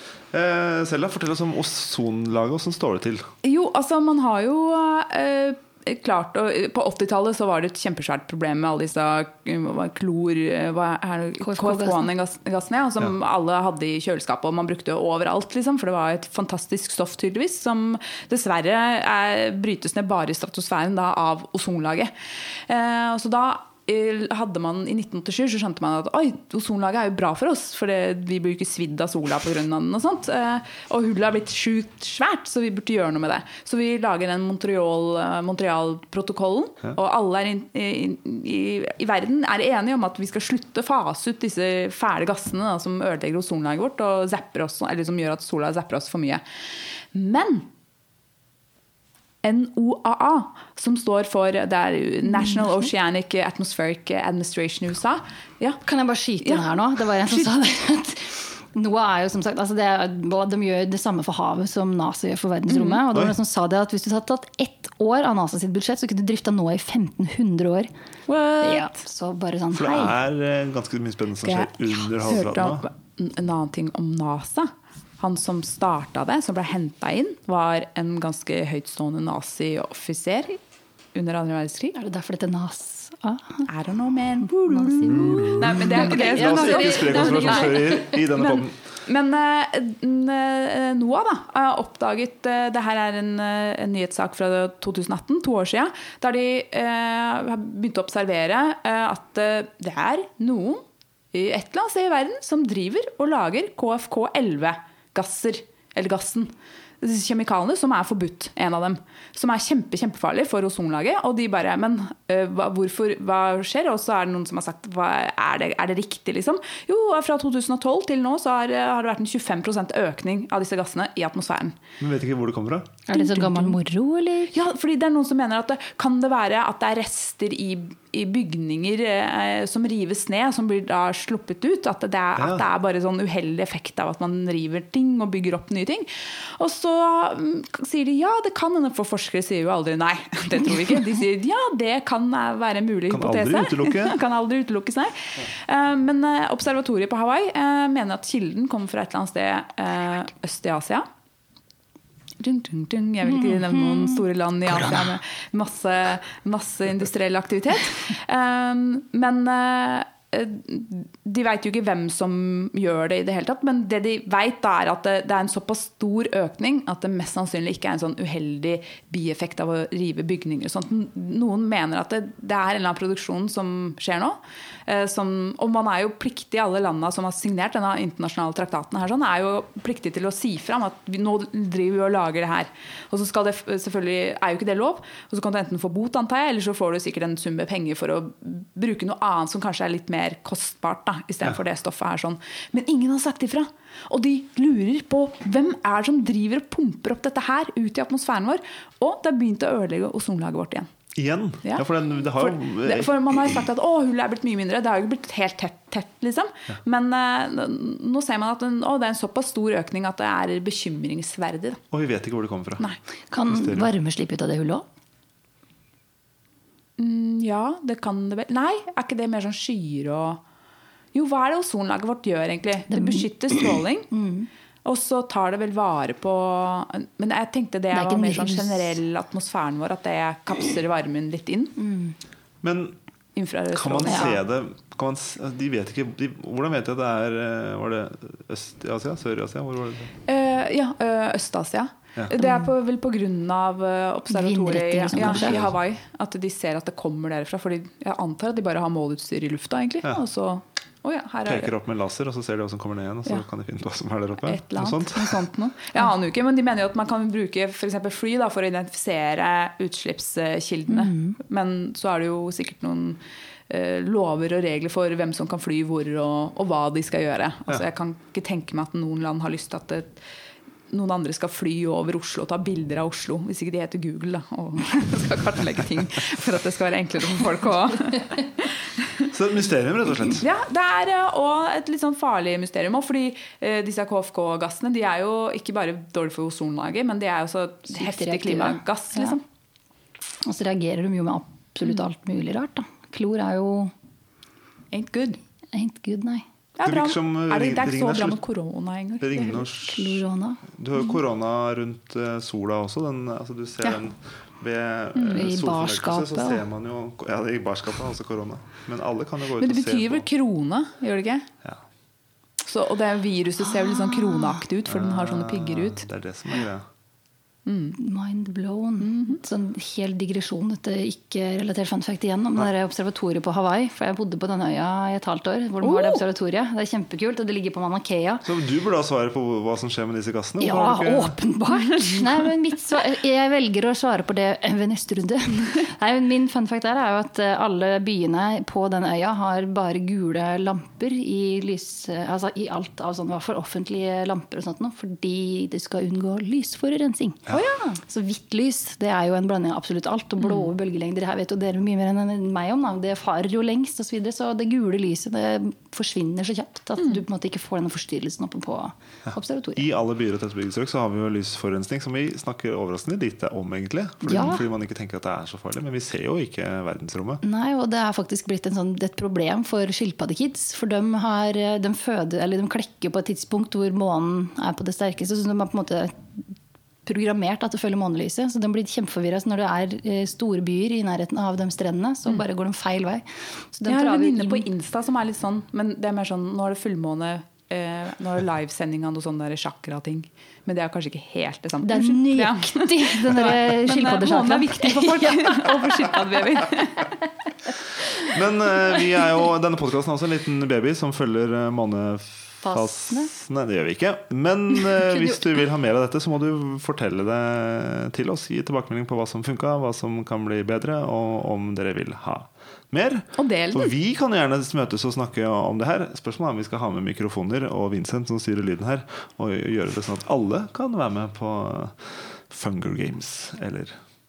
Eh, Selda, fortell oss om ozonlaget. Hvordan står det til? Jo, altså man har jo eh, klart å På 80-tallet så var det et kjempesvært problem med alle disse eh, hva- klor... eh, Hva er det? KFK-gassene. KFK-gassene, ja, som alle hadde i kjøleskapet, og man brukte overalt. Liksom, for det var et fantastisk stoff, tydeligvis, som dessverre er, brytes ned bare i stratosfæren da, av ozonlaget. Eh, så da eh, hadde man I 1987 så skjønte man at oi, ozonlaget er jo bra for oss, for det, vi blir jo ikke svidd av sola pga. den. Og sånt. Eh, og hullet har blitt sjukt svært, så vi burde gjøre noe med det. Så vi lager den Montreal-protokollen, Montreal-protokollen. Og alle in, i, i, i verden er enige om at vi skal slutte å fase ut disse fæle gassene da, som ødelegger ozonlaget vårt, og oss, eller som gjør at sola zapper oss for mye. Men NOAA, som står for det er National Oceanic Atmospheric Administration i USA. Ja, Kan jeg bare skyte inn Ja. her nå? Det var en som sa det. NOAA er jo som sagt, altså det er, De gjør det samme for havet som NASA gjør for verdensrommet. Og det var noen som sa det at Hvis du hadde tatt ett år av NASA sitt budsjett, så kunne du drifta NOAA i 1500 år. Ja, så bare sånn, hei. For det er eh, ganske mye spennende som skjer under havflaten Hørte om en annen ting om NASA. Han som starta det, som ble henta inn, var en ganske høytstående nazi-offiser under andre verdenskrig. Er det derfor dette nas... Er I don't know, man. Nazi. Nei, men det er ikke det. La oss ikke spre konspirasjonsteorier i denne poden. men uh, NOAH da, har oppdaget uh, Det her er en, en nyhetssak fra 2018, to år siden, der de uh, har begynt å observere at det er noen i et eller annet sted i verden som driver og lager KFK11-gasser, eller gassen. Disse Kjemikalene som er forbudt, en av dem. Som er kjempe, kjempefarlig for ozonlaget. Og de bare Men øh, hva, hvorfor, hva skjer? Og så er det noen som har sagt hva, er, det, er det riktig, liksom? Jo, fra 2012 til nå så har, har det vært en 25% økning av disse gassene i atmosfæren. Men vet ikke hvor det kommer fra. Er det så gammel moro, eller? Ja, fordi det er noen som mener at det, kan det være at det er rester i, i bygninger eh, som rives ned, som blir da sluppet ut? At det, er, Ja. at det er bare sånn uheldig effekt av at man river ting og bygger opp nye ting. Og så um, sier de ja, det kan hende, for forskere sier jo aldri nei. Det tror vi ikke. De sier ja, det kan eh, være en mulig Kan hypotese. aldri utelukke. kan aldri utelukkes, nei. Eh, Men uh, observatoriet på Hawaii uh, mener at kilden kommer fra et eller annet sted øst i Asia. Dung, dun, dun. Jeg vil ikke nevne noen store land i Asia med masse, masse industriell aktivitet. Um, men uh, de veit jo ikke hvem som gjør det i det hele tatt. Men det de veit, er at det, det er en såpass stor økning at det mest sannsynlig ikke er en sånn uheldig bieffekt av å rive bygninger. og Sånt. Noen mener at det, det er en eller annen produksjon som skjer nå. Eh, Som, og man er jo pliktig, alle landene som har signert denne internasjonale traktaten, her, sånn, er jo pliktig til å si fram at vi, nå driver vi og lager det her. Og så skal det selvfølgelig er jo ikke det lov. Og så kan du enten få bot, antar jeg, eller så får du sikkert en sum med penger for å bruke noe annet som kanskje er litt mer kostbart, da, istedenfor det stoffet her. sånn. Men ingen har sagt ifra. Og de lurer på hvem er det som driver og pumper opp dette her ut i atmosfæren vår. Og det har begynt å ødelegge ozonlaget vårt igjen. Igjen? Ja. Ja, for den, det har For, jo det, for man har jo sagt at å, hullet er blitt mye mindre. Det har jo ikke blitt helt tett, tett liksom. Men uh, nå ser man at den, å, det er en såpass stor økning at det er bekymringsverdig. Da. Og vi vet ikke hvor det kommer fra. Nei. Kan Mysterium. varme slippe ut av det hullet òg? Mm, ja, det kan det vel Nei, er ikke det mer sånn skyer og Jo, hva er det ozonlaget vårt gjør, egentlig? Det beskytter stråling. Og så tar det vel vare på Men jeg tenkte det, Det er var mer sånn generell atmosfæren vår, at det kapser varmen litt inn. Men kan man se det kan man, De vet ikke de, Hvordan vet de at det er eh, Var det Øst-Asia? Sør-Asia? Hvor var det? Uh, ja, eh, Øst-Asia. Ja. Det er på, vel på grunn av eh, observatoriet ja, i Hawaii. At de ser at det kommer derfra. Fordi jeg antar at de bare har måleutstyr i lufta, egentlig. Ja. Og så Å ja, her er Peker opp med laser, og så ser de hva som kommer ned igjen. Og så Ja. kan de finne hva som er der oppe. et eller Noe annet. sånt. Noe sånt. Jeg aner jo ikke, men de mener jo at man kan bruke eksempel fly da, for å identifisere utslippskildene. Mm. Men så er det jo sikkert noen eh, lover og regler for hvem som kan fly hvor, og, og hva de skal gjøre. Altså, Ja. Jeg kan ikke tenke meg at noen land har lyst til at det, noen andre skal fly over Oslo og ta bilder av Oslo, hvis ikke de heter Google da, og skal kartlegge ting for at det skal være enklere for folk å Så det er et mysterium, rett og slett. Ja, det er eh, og et litt sånn farlig mysterium òg. Fordi eh, disse KFK-gassene de er jo ikke bare dårlige for ozonlaget, men de er jo så heftig klimagass. liksom. Ja. Liksom. Og så reagerer de jo med absolutt alt mulig rart. da. Klor er jo Ain't good. ain't good, nei. Det er, Det virker som, er det, det er ikke så bra med korona engang. Det ringer. Du har jo korona rundt eh, sola også. Den, altså du ser Ja. den ved eh, Mm, I barskapet, Så ser man jo Ja, i barskapet er også korona. Men alle kan jo gå ut Men det betyr vel på. krone, gjør det ikke? Ja. Så, og det viruset ser vel litt sånn kroneaktig ut, for den har sånne pigger ut. Det er det som er greia. Mind blown. Sånn hel digresjon, dette ikke-relatert fun fact igjen om det der observatoriet på Hawaii. For jeg bodde på denne øya i et halvt år, hvor de har det Oh! observatoriet. Det er kjempekult, og det ligger på Mauna Kea. Så du burde ha svaret på hva som skjer med disse gassene? Ja, ikke- åpenbart! Nei, men mitt svar, jeg velger å svare på det ved neste runde. Nei, men min fun fact der er jo at eh, alle byene på den øya har bare gule lamper i, lys, altså i alt av sånn, for offentlige lamper og sånt noe, fordi det skal unngå lysforurensning. Så hvitt lys det er jo en blanding av absolutt alt. Og blå bølgelengder her vet jo dere mye mer enn meg om. Da. Det farer jo lengst osv. Så, videre, så det gule lyset det forsvinner så kjapt at du på en måte ikke får denne forstyrrelsen oppe på observatoriet. I alle byer og tettbygde så har vi jo lysforurensning, som vi snakker overraskende lite om, egentlig. Fordi, Ja. fordi man ikke tenker at det er så farlig. Men vi ser jo ikke verdensrommet. Nei, og det er faktisk blitt en sånn, et problem for skilpaddekids. For de, har, de, føder, eller de klekker på et tidspunkt hvor månen er på det sterkeste. Så de har på en måte programmert at til å følge månelyset. Så den blir kjempeforvirra. Når det er eh, store byer i nærheten av de strendene, så bare går den feil vei. Så den Jeg har en venninne på Insta som er litt sånn, men det er mer sånn Nå er det fullmåne, eh, nå er det livesending av noe sånn der chakra-ting. Men det er kanskje ikke helt det samme. Det er nøyaktig den derre skilpaddesjakra. Månen er viktig for folk. Og for skilpaddebabyer. Men eh, vi er jo, denne podkasten er også en liten baby som følger uh, månefasene. Nei, det gjør vi ikke. Men eh, hvis du vil ha mer av dette, så må du fortelle det til oss. Gi tilbakemelding på hva som funka, hva som kan bli bedre, og om dere vil ha mer. Og del For vi kan gjerne møtes og snakke om det her. Spørsmålet er om vi skal ha med mikrofoner og Vincent som styrer lyden her, og gjøre det sånn at alle kan være med på Funger Games eller